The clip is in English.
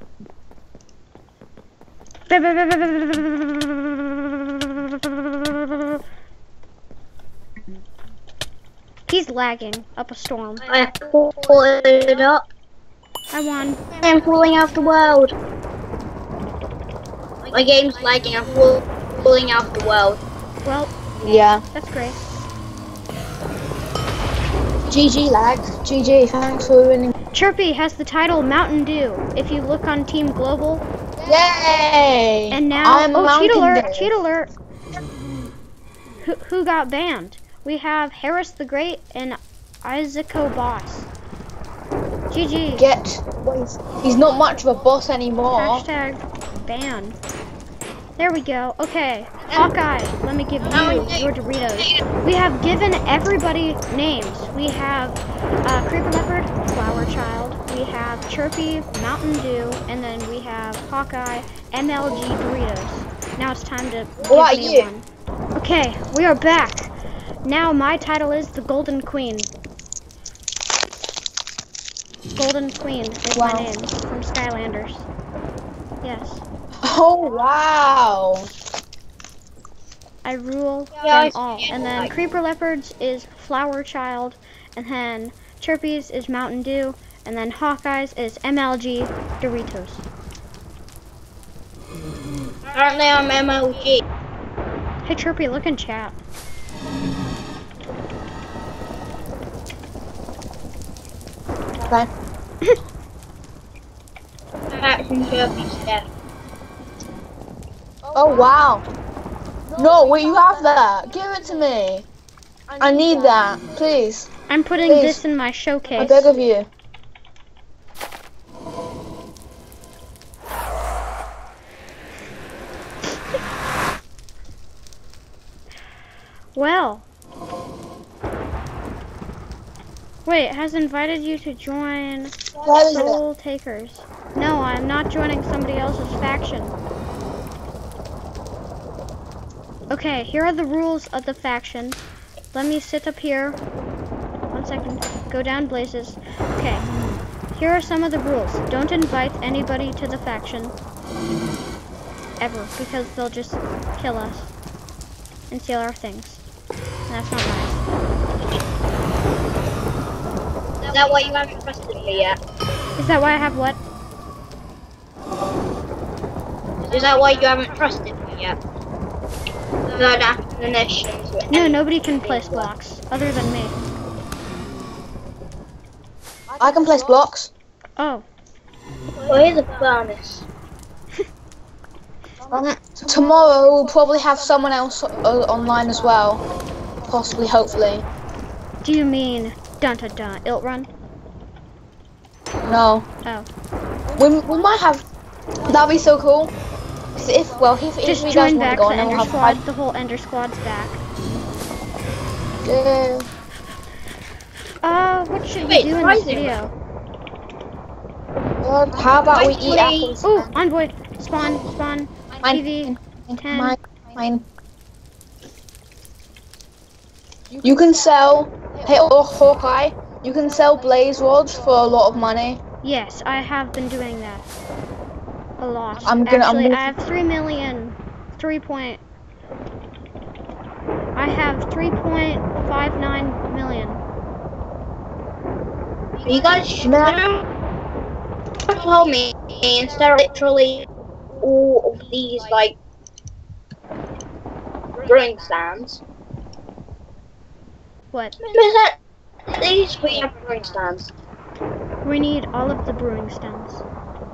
He's lagging up a storm. I pulled it up. I won. I'm pulling out the world. My game's lagging. I'm pulling out the world. Well, Yeah. that's great. GG lag. GG. Thanks for winning. Chirpy has the title Mountain Dew. If you look on Team Global, Yay! and now I'm oh cheat alert! Dew. Cheat alert! Who who got banned? We have Harris the Great and Isaaco Boss. GG. Get. well, he's- He's not much of a boss anymore. Hashtag ban. There we go. Okay, Hawkeye, let me give you your Doritos. We have given everybody names. We have uh, Creeper Leopard, Flower Child. We have Chirpy, Mountain Dew, and then we have Hawkeye, MLG Doritos. Now it's time to give me you? one. Okay, we are back. Now my title is the Golden Queen. Golden Queen is Wow. my name from Skylanders. Yes. Oh wow! I rule Yeah, them see all. And then Like- Creeper Leopards is Flower Child, and then Chirpies is Mountain Dew, and then Hawkeyes is MLG Doritos. Apparently I'm MLG. Hey Chirpy, look in chat. Okay. Action Kirby's death. Oh wow! No, wait, you have that. Give it to me. I need that, please. I'm putting Please. this in my showcase. I beg of you. Well. Wait, it has invited you to join What is it? Soul Takers. No, I'm not joining somebody else's faction. Okay, here are the rules of the faction. Let me sit up here. One second. Go down, Blazes. Okay. Here are some of the rules. Don't invite anybody to the faction. Ever, because they'll just kill us and steal our things. And that's not nice. Is that why you haven't trusted me yet? Is that why I have what? Is that why you haven't trusted me yet? Third admonition No, nobody can place blocks other than me. I can place blocks. Oh, Well, here's a furnace. Um, tomorrow we'll probably have someone else online as well. Possibly, hopefully. do you mean dun dun dun? Ilt run? No. Oh, We, we might have. That'd be so cool. 'Cause if well, if, if just you guys join want back to go, the Ender Squad. five. The whole Ender Squad's back. Yeah. Uh, what should we do in this video? Well, how about we eat apples? Ooh, envoy, spawn, spawn, Mine, TV, ten. mine, mine. You can sell, hey, oh, Hawkeye. You can sell blaze rods for a lot of money. Yes, I have been doing that. A lot. I'm gonna- I'm gonna- I have three million. Three point. I have 3.59 million. You guys should told me instead of literally all of these like brewing stands. What? Is that these we have brewing stands? We need all of the brewing stones.